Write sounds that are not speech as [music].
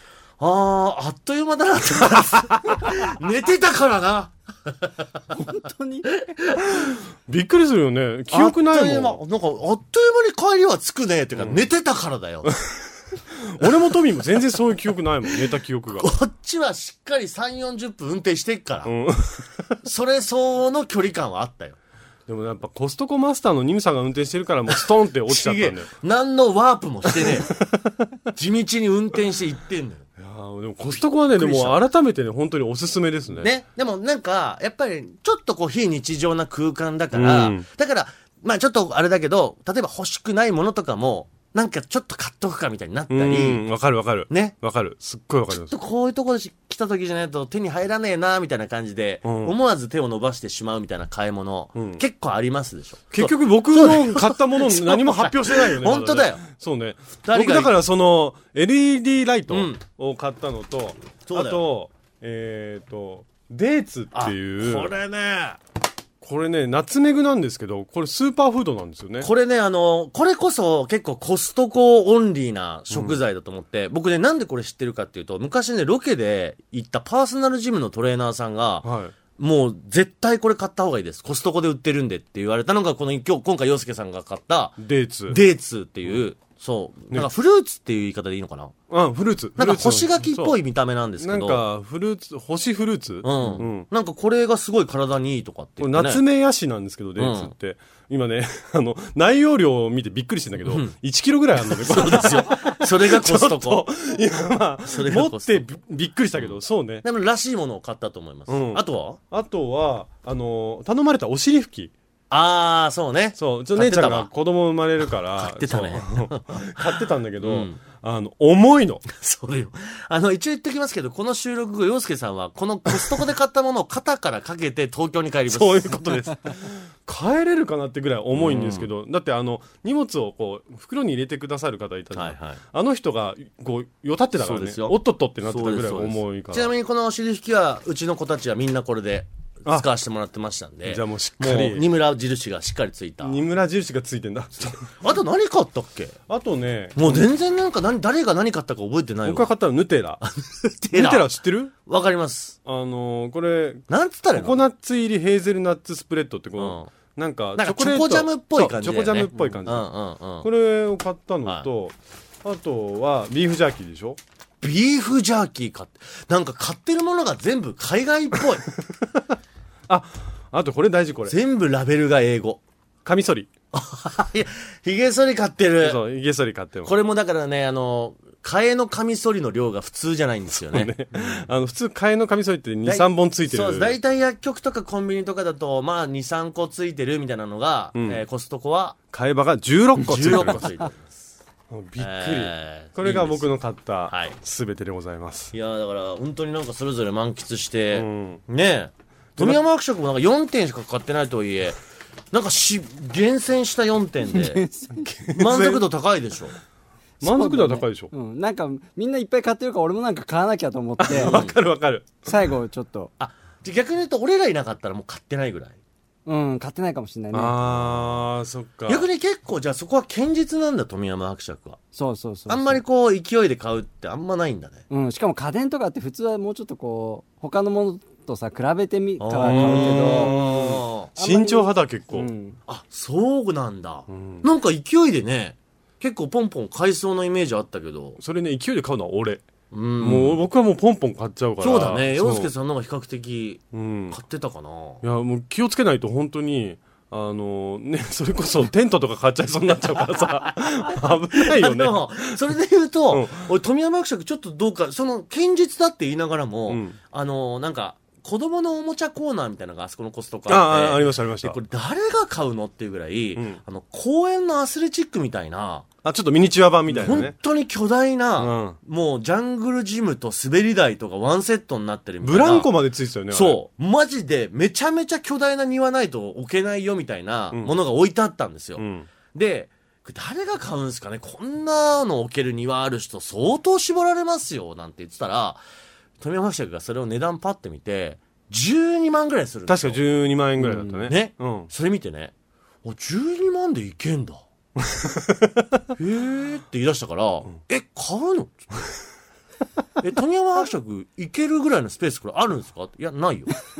あー、あっという間だなって [laughs] 思います寝てたからな。本当に [laughs] びっくりするよね。記憶なあっといいう間もん。。なんか、あっという間に帰りは着くね。ってか、寝てたからだよ。俺もトミーも全然そういう記憶ないもん。寝た記憶 [laughs] が。こっちはしっかり3、40分運転してっから、うん。それ相応の距離感はあったよ。でもやっぱコストコマスターのニムさんが運転してるからもうストンって落ちちゃったんだよち。げえ何のワープもしてねえよ地道に運転して行ってんのよ。いやーでもコストコはね、びでっくりしたも改めてね、本当におすすめですね。。ね。でもなんか、やっぱり、ちょっとこう、非日常な空間だから、うんだから、まあちょっとあれだけど、例えば欲しくないものとかも、なんかちょっと買っとくかみたいになったうり、ん。わかるわかる。ね。わかる。すっごいわかりまちょす。っとこういうところ来た時じゃないと手に入らねえな、みたいな感じで、うん思わず手を伸ばしてしまうみたいな買い物、うん結構ありますでしょ。結局僕の買ったも [laughs] の何も発表してないよね。本当だよまね。そうね。人が僕だからその LED ライトうんを買ったのと、そうあだよと、えっ、と、デーツっていう、あこれね、これね、ナツメグなんですけど、これスーパーフードなんですよね。これね、あの、これこそ結構コストコオンリーな食材だと思って、僕ね、なんでこれ知ってるかっていうと、昔ね、ロケで行ったパーソナルジムのトレーナーさんが、はい。もう絶対これ買った方がいいです。コストコで売ってるんでって言われたのが、この今日、今回洋介さんが買った、デーツ。デーツっていう、そう、なんかフルーツっていう言い方でいいのかなうん、フルーツ。なんかフルーツ星のがきっぽい見た目なんですそうけど。なんか、フルーツ、星フルーツ。うん、うんなんかこれがすごい体にいいとかってこれ言って、ね。夏目ヤシなんですけど、デーツって。今ね、あの、内容量を見てびっくりしてんだけど、1キロぐらいあるのね、これそうですよ。そ [laughs] れがコストコ。いや、まあ、それが持コっストてびびっくりしたけど、そうね。でも、らしいものを買ったと思います。うんあとはあとは、あの、頼まれたお尻拭き。あー、そうね。そう、うちの姉ちゃん買っがてたわ子供生まれるから。買ってたねそう。 [laughs] 買ってたんだけど、うんあの、重いの。そうよ。あの、一応言っておきますけど、この収録後、洋介さんは、このコストコで買ったものを肩からかけて東京に帰ります。そういうことです。帰れるかなってぐらい重いんですけど、だってあの、荷物をこう、袋に入れてくださる方いたじゃん。はいはいあの人が、こう、よたってたからそうねです。よおっとっとってなってたそうぐでらすいそうです重いから。ちなみにこのお尻引きは、うちの子たちはみんなこれで使わせてもらってましたんで。じゃあもうしっかもりう、二村印がしっかりついた。二村印がついてんだ。あと何買ったっけ [laughs] あと [laughs] ね、もう全然なんか何、誰が何買ったか覚えてない僕がわ。買ったのヌテ [laughs] ラ。テヌラテラ知ってるわかります。あのーこれ、なんつったらいコいコのナッツ入りヘーゼルナッツスプレッドってこう、なんかなんかレートチョコジャムっぽい感じだよねそうチョコジャムっぽい感じ、うんうんうん。これを買ったのと、あとはビーフジャーキーでしょビーフジャーキー買って、なんか買ってるものが全部海外っ [laughs] ぽい。ああとこれ大事これ全部ラベルが英語。 [laughs] カミソリいや、ヒゲ剃り買ってる。そうヒゲソリ買ってもこれもだからね、あの、替えのカミソリの量が普通じゃないんですよね。あの普通替えのカミソリってだい23本ついてるそうです大体薬局とかコンビニとかだと、まあ、2、3個ついてるみたいなのが、えーコストコは替え刃が16個ついてる16個ついてる。もうびっくり、えーこれが僕の買っはたい全てでございますいやだから本当になんかそれぞれ満喫して、うんねえ富山伯爵もなんか4点しか買ってないとはいえなんかし厳選した4 [laughs] 点で満足度高いでしょ満足度は高いでしょうん、なんかみんないっぱい買ってるから俺もなんか買わなきゃと思って [laughs] わかるわかる最後ちょっとあじゃあ逆に言うと俺らいなかったらもう買ってないぐらいうん買ってないかもしれないねあーそっか逆に結構じゃあそこは堅実なんだ富山伯爵はそうそうそうあんまりこう勢いで買うってあんまないんだねうん、しかも家電とかって普通はもうちょっとこう他のものとさ比べてみたら買あうけどー慎重派だ結構、うん、あそうなんだ、なんか勢いでね結構ポンポン買いそうなイメージあったけど、それね勢いで買うのは俺、うん、もう僕はもうポンポン買っちゃうからそうだねそう洋介さんの方が比較的うん買ってたかな、いやもう気をつけないと本当にあのね [laughs] それこそテントとか買っちゃいそうになっちゃうからさ [laughs] 危ないよねあのそれで言うと、うん俺富山伯爵ちょっとどうかその堅実だって言いながらも、うんあのなんか子供のおもちゃコーナーみたいなのがあそこのコストコあっあてあありましたありましでたこれ誰が買うのっていうぐらい、うんあの公園のアスレチックみたいなあちょっとミニチュア版みたいな本ね当に巨大うんな、もうジャングルジムと滑り台とかワンセットになってるみたいブなランコまでついてたよねそうマジでめちゃめちゃ巨大な庭ないと置けないよみたいなものが置いてあったんですよ、うんで、これ誰が買うんすかねこんなの置ける庭ある人相当絞られますよ、なんて言ってたら、富山伯爵がそれを値段パッて見て、12万ぐらいするんです確よか12万円ぐらいだったね、ね、うんそれ見てね、お12万でいけんだ。 [laughs] へえって言い出したから、え、買うのつってえ、富山伯爵行けるぐらいのスペースこれあるんですかっていや、ないよ。